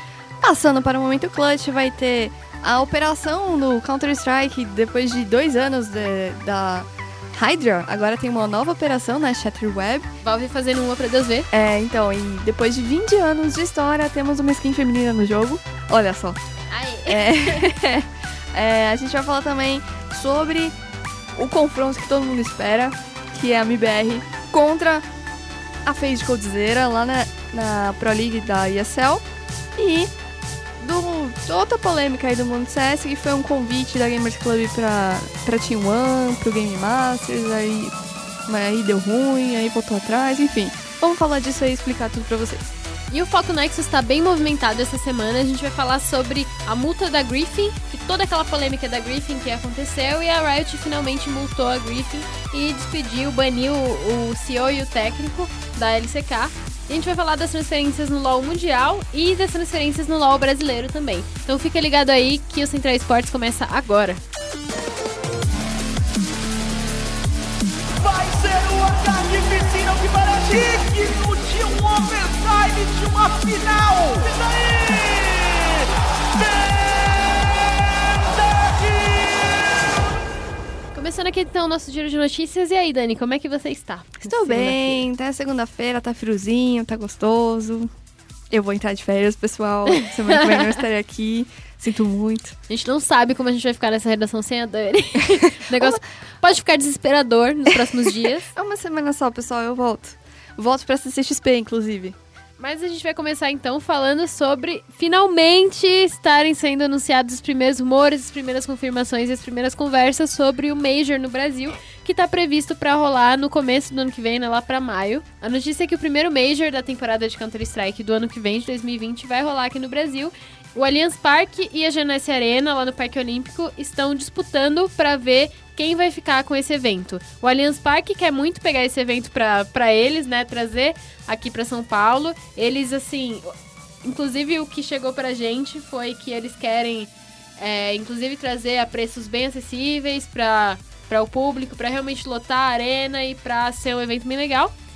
Passando para o momento clutch, vai ter a operação no Counter-Strike, depois de dois anos de, da Hydra, agora tem uma nova operação na Shatter Web. Valve fazendo uma pra Deus ver. É, então, e depois de 20 anos de história, temos uma skin feminina no jogo. Olha só. Aê. É, é, a gente vai falar também sobre o confronto que todo mundo espera, que é a MBR contra a FaZe de Coldzera lá na, na Pro League da ESL. E do, outra polêmica aí do mundo CS, que foi um convite da Gamers Club pra, pra Team One, pro Game Masters, aí, aí deu ruim, aí voltou atrás, enfim. Vamos falar disso aí e explicar tudo pra vocês. E o Foco Nexus está bem movimentado essa semana. A gente vai falar sobre a multa da Griffin, que toda aquela polêmica da Griffin que aconteceu, e a Riot finalmente multou a Griffin e despediu, baniu o CEO e o técnico da LCK. E a gente vai falar das transferências no LoL mundial e das transferências no LoL brasileiro também. Então fica ligado aí que o Central Esportes começa agora. Vai ser o piscina que parece digno de um overtime de uma final. E daí? Começando aqui então o nosso giro de notícias. E aí, Dani, como é que você está? Estou bem, tá segunda-feira, tá friozinho, tá gostoso. Eu vou entrar de férias, pessoal. Semana que vem eu estarei aqui. Sinto muito. A gente não sabe como a gente vai ficar nessa redação sem a Dani. o negócio pode ficar desesperador nos próximos dias. É uma semana só, pessoal, eu volto. Volto pra CCXP, inclusive. Mas a gente vai começar então falando sobre finalmente estarem sendo anunciados os primeiros rumores, as primeiras confirmações e as primeiras conversas sobre o Major no Brasil, que está previsto para rolar no começo do ano que vem, né, lá para maio. A notícia é que o primeiro Major da temporada de Counter-Strike do ano que vem, de 2020, vai rolar aqui no Brasil. O Allianz Parque e a Janesse Arena, lá no Parque Olímpico, estão disputando para ver quem vai ficar com esse evento. O Allianz Parque quer muito pegar esse evento para eles, né? Trazer aqui para São Paulo. Eles, assim. Inclusive, o que chegou pra gente foi que eles querem, é, inclusive, trazer a preços bem acessíveis para o público, para realmente lotar a arena e para ser um evento bem legal.